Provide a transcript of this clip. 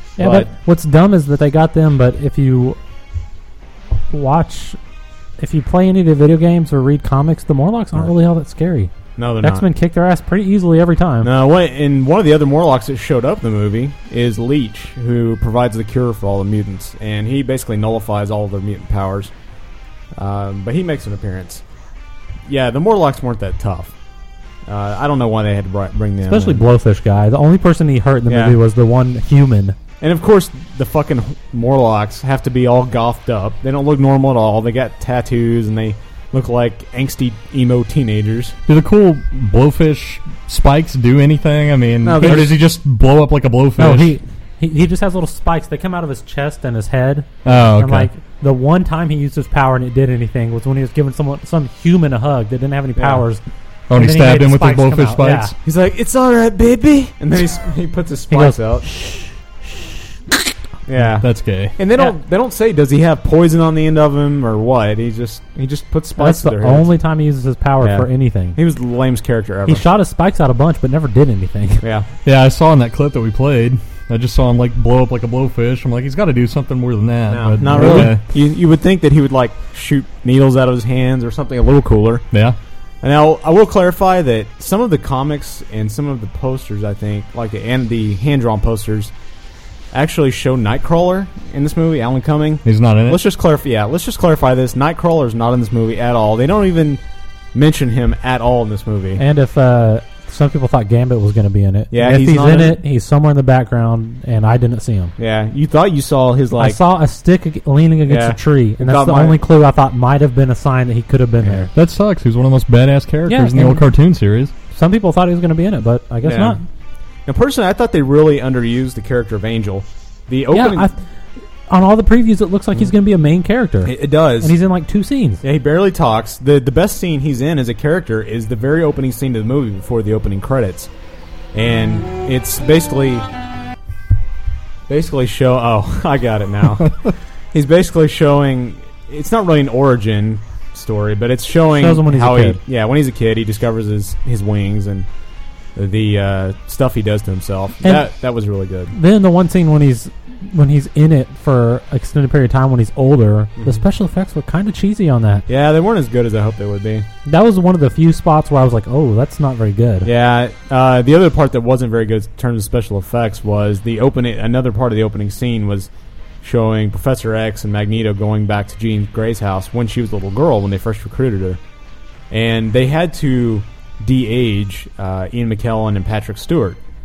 Yeah, But- but what's dumb is that they got them, but if you watch, if you play any of the video games or read comics, the Morlocks aren't Right. really all that scary. No, they're X Men not. kick their ass pretty easily every time. No, one, and one of the other Morlocks that showed up in the movie is Leech, who provides the cure for all the mutants, and he basically nullifies all of their mutant powers. Um, but he makes an appearance. Yeah, the Morlocks weren't that tough. Uh, I don't know why they had to bri- bring them, Especially in. Blowfish guy. The only person he hurt in the Yeah. movie was the one human. And of course, the fucking Morlocks have to be all gothed up. They don't look normal at all. They got tattoos and they look like angsty emo teenagers. Do the cool blowfish spikes do anything? I mean, No, or they're does just- he just blow up like a blowfish? No, he, he he just has little spikes. They come out of his chest and his head. Oh, okay. And like the one time he used his power and it did anything was when he was giving someone some human a hug that didn't have any powers. oh, and he then he stabbed made him with the spikes come blowfish out, spikes. yeah. He's like, "It's all right, baby," and then he's, he puts his spikes goes, out. Yeah, That's gay. and they don't they don't say does he have poison on the end of him or what. He just he just puts spikes. That's to the their heads. only time he uses his power Yeah. for anything. He was the lamest character ever. He shot his spikes out a bunch, but never did anything. yeah, Yeah, I saw in that clip that we played. I just saw him like blow up like a blowfish. I'm like, he's got to do something more than that. no, but- not really. Yeah. You you would think that he would like shoot needles out of his hands or something a little cooler. Yeah. And I'll, I will clarify that some of the comics and some of the posters, I think, like the, and the hand drawn posters, actually show Nightcrawler in this movie. Alan Cumming. he's not in it. Let's just clarify. Yeah, let's just clarify this. Nightcrawler is not in this movie at all. They don't even mention him at all in this movie. And if uh, some people thought Gambit was going to be in it, Yeah, And if he's he's, not in in it, he's somewhere in the background, and I didn't see him. yeah, you thought you saw his I like saw a stick ag- leaning against Yeah. a tree, and that's Got the my- only clue I thought might have been a sign that he could have been there. That sucks. He was one of the most badass characters Yeah, in the and- old cartoon series. Some people thought he was going to be in it, but I guess Yeah. not. now. Personally, I thought they really underused the character of Angel. The opening, Mm-hmm. Yeah, I, on all the previews, it looks like he's going to be a main character, and it, it does. he's in like two scenes. yeah, he barely talks. the The best scene he's in as a character is the very opening scene of the movie before the opening credits, and it's basically basically show. Oh, I got it now. he's basically showing. It's not really an origin story, but it's showing Shows him when he's a how kid. he. Yeah, when he's a kid, he discovers his his wings and the uh, stuff he does to himself. And- that that was really good. Then the one scene when he's when he's in it for extended period of time when he's older, Mm-hmm. the special effects were kind of cheesy on that. Yeah, they weren't as good as I hoped they would be. That was one of the few spots where I was like, "Oh, that's not very good." Yeah, uh, the other part that wasn't very good in terms of special effects was the opening. Another part of the opening scene was showing Professor X and Magneto going back to Jean Grey's house when she was a little girl when they first recruited her, and they had to de-age uh, Ian McKellen and Patrick Stewart